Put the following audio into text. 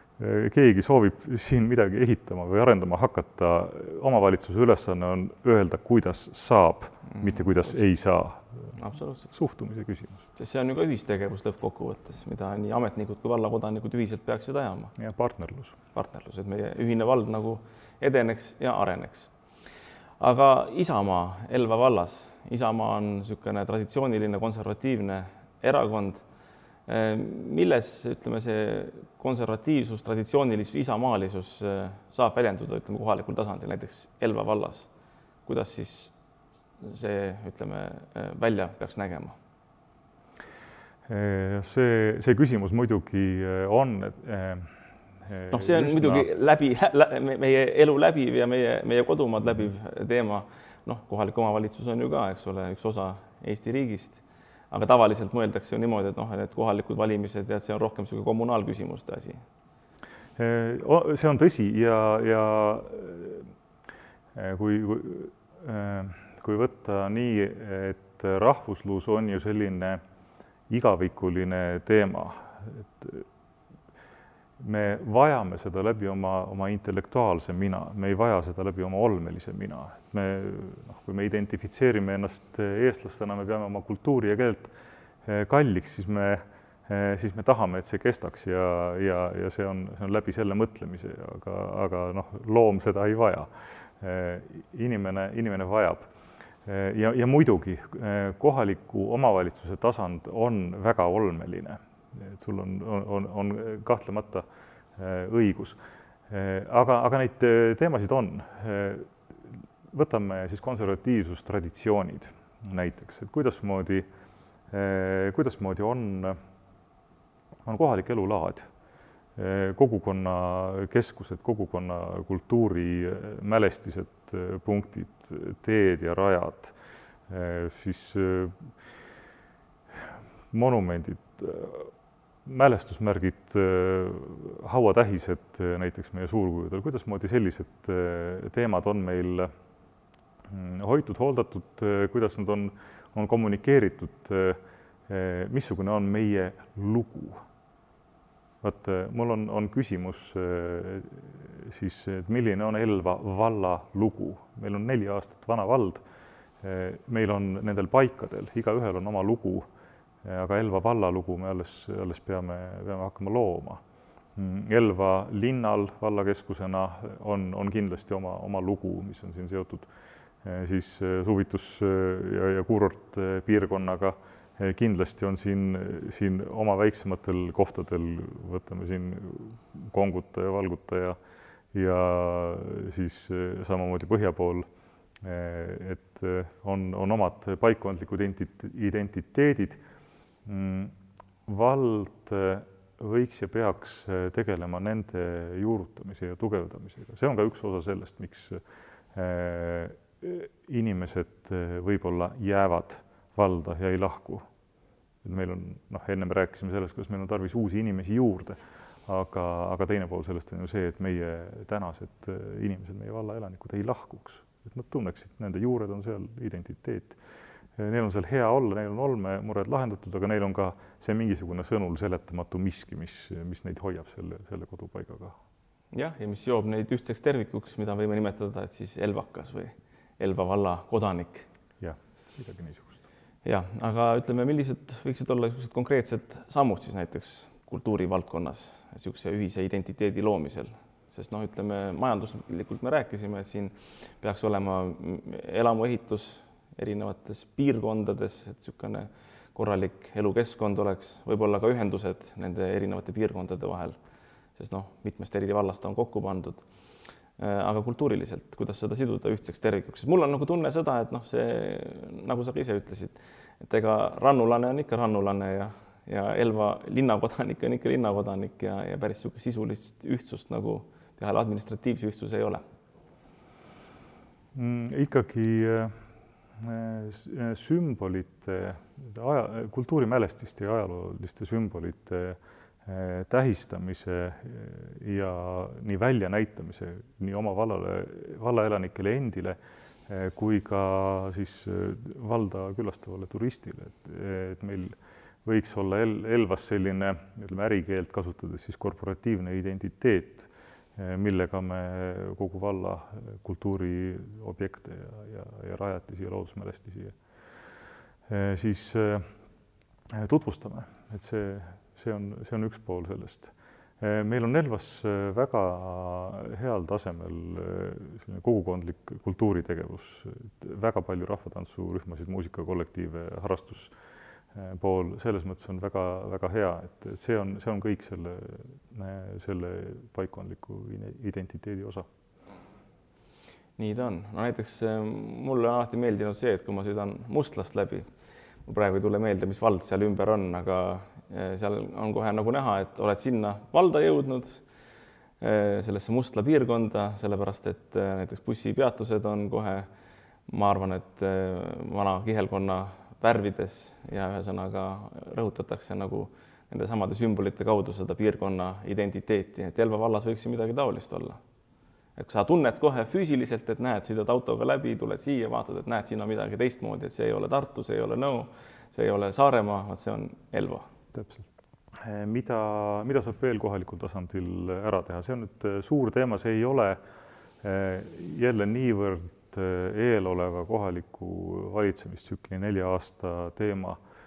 keegi soovib siin midagi ehitama või arendama hakata, omavalitsuse ülesanne on öelda, kuidas saab mm, mitte kuidas ei saa. absoluutselt. suhtumise küsimus. sest see on ju ka ühistegevus lõppkokkuvõttes, mida nii ametnikud kui vallakodanikud ühiselt peaksid ajama. ja partnerlus. partnerlus, et meie ühine vald nagu edeneks ja areneks. Aga Isamaa Elva vallas, Isamaa on niisugune traditsiooniline konservatiivne erakond Ehm, milles, ütleme, see konservatiivsus, traditsioonilisus, isamaalisus eh, saab väljenduda, ütleme, kohalikul tasandil, näiteks Elva vallas. kuidas siis see, ütleme, eh, välja peaks nägema? See, see küsimus muidugi on noh, see on üsna... muidugi läbi meie elu läbiv ja meie, meie kodumaad läbiv teema. noh, kohalik omavalitsus on ju ka, eks ole, üks osa Eesti riigist aga tavaliselt mõeldakse ju niimoodi, et noh, need kohalikud valimised ja et see on rohkem niisugune kommunaalküsimuste asi. see on tõsi ja, ja kui, kui, kui võtta nii, et rahvuslus on ju selline igavikuline teema, et me vajame seda läbi oma, oma intellektuaalse mina, me ei vaja seda läbi oma olmelise mina. me noh, kui me identifitseerime ennast eestlastena, me peame oma kultuuri ja keelt eh, kalliks, siis me, eh, siis me tahame, et see kestaks ja, ja, ja see on, see on läbi selle mõtlemise, aga, aga noh, loom seda ei vaja. Eh, inimene, inimene vajab ja, ja muidugi kohaliku omavalitsuse tasand on väga olmeline et sul on, on, on kahtlemata äh, õigus. Äh, aga, aga neid äh, teemasid on. võtame siis konservatiivsustraditsioonid näiteks, et kuidasmoodi, kuidasmoodi on, on kohalik elulaad kogukonnakeskused, kogukonna kultuurimälestised, punktid, teed ja rajad, siis monumendid, mälestusmärgid, äh, hauatähised äh, näiteks meie suurkujudel, kuidasmoodi sellised äh, teemad on meil mm, hoitud, hooldatud, kuidas nad on, on kommunikeeritud, missugune on meie lugu? vaat mul on, on küsimus siis, et milline on Elva valla lugu, meil on neli aastat vana vald. meil on nendel paikadel, igaühel on oma lugu aga Elva valla lugu me alles, alles peame, peame hakkama looma. Elva linnal vallakeskusena on, on kindlasti oma, oma lugu, mis on siin seotud eh, siis eh, suvitus- ja, ja kuurortpiirkonnaga. Eh, kindlasti on siin, siin oma väiksematel kohtadel, võtame siin Konguta ja Valguta ja, ja siis samamoodi põhja pool et on, on omad paikkondlikud identiteedid Mm, vald võiks ja peaks tegelema nende juurutamise ja tugevdamisega, see on ka üks osa sellest, miks inimesed võib-olla jäävad valda ja ei lahku. et meil on noh, ennem rääkisime sellest, kuidas meil on tarvis uusi inimesi juurde, aga, aga teine pool sellest on ju see, et meie tänased inimesed, meie valla elanikud ei lahkuks, et nad tunneksid, nende juured on seal, identiteet neil on seal hea olla, neil on olmemured lahendatud, aga neil on ka see mingisugune sõnul seletamatu miski, mis, mis neid hoiab selle, selle kodupaigaga. jah, ja mis seob neid ühtseks tervikuks, mida võime nimetada, et siis elvakas või Elva valla kodanik. jah, midagi niisugust. jah, aga ütleme, millised võiksid olla niisugused konkreetsed sammud siis näiteks kultuurivaldkonnas niisuguse ühise identiteedi loomisel, sest noh, ütleme majanduslikult me rääkisime, et siin peaks olema elamuehitus erinevates piirkondades, et niisugune korralik elukeskkond oleks, võib-olla ka ühendused nende erinevate piirkondade vahel, sest noh, mitmest eri vallast on kokku pandud. Äh, aga kultuuriliselt, kuidas seda siduda ühtseks tervikuks, mul on nagu tunne seda, et noh, see nagu sa ka ise ütlesid, et ega rannulane on ikka rannulane ja, ja Elva linnakodanik on ikka linnakodanik ja, ja päris niisugust sisulist ühtsust nagu peale administratiivse ühtsuse ei ole mm,. ikkagi Äh, sümbolite, aja, kultuurimälestiste ja ajalooliste sümbolite äh, tähistamise äh, ja nii väljanäitamise nii oma vallale, vallaelanikele endile kui ka siis valda külastavale turistile, et, et meil võiks olla El Elvas selline, ütleme ärikeelt kasutades siis korporatiivne identiteet millega me kogu valla kultuuriobjekte ja, ja, ja rajatisi ja loodusmälestisi eh, siis eh, tutvustame, et see, see on, see on üks pool sellest. meil on Elvas väga heal tasemel selline kogukondlik kultuuritegevus, väga palju rahvatantsurühmasid, muusikakollektiive, harrastus pool selles mõttes on väga-väga hea, et, see on, see on kõik selle, selle paikkondliku identiteedi osa. nii ta on, no näiteks äh, mulle on alati meeldinud see, et kui ma sõidan Mustlast läbi, mul praegu ei tule meelde, mis vald seal ümber on, aga äh, seal on kohe nagu näha, et oled sinna valda jõudnud, sellesse Mustla piirkonda, sellepärast et näiteks bussipeatused on kohe, ma arvan, et vana kihelkonna värvides ja ühesõnaga rõhutatakse nagu nende samade sümbolite kaudu seda piirkonna identiteeti, et Elva vallas võiks ju midagi taolist olla. et sa tunned kohe füüsiliselt, et näed, sõidad autoga läbi, tuled siia, vaatad, et näed, siin on midagi teistmoodi, et see ei ole Tartu, see ei ole Nõo, see ei ole Saaremaa, vot see on Elva. täpselt. Mida, mida saab veel kohalikul tasandil ära teha, see on nüüd eh, suur teema, see ei ole eh, jälle niivõrd eeloleva kohaliku valitsemistsükli nelja aasta teema,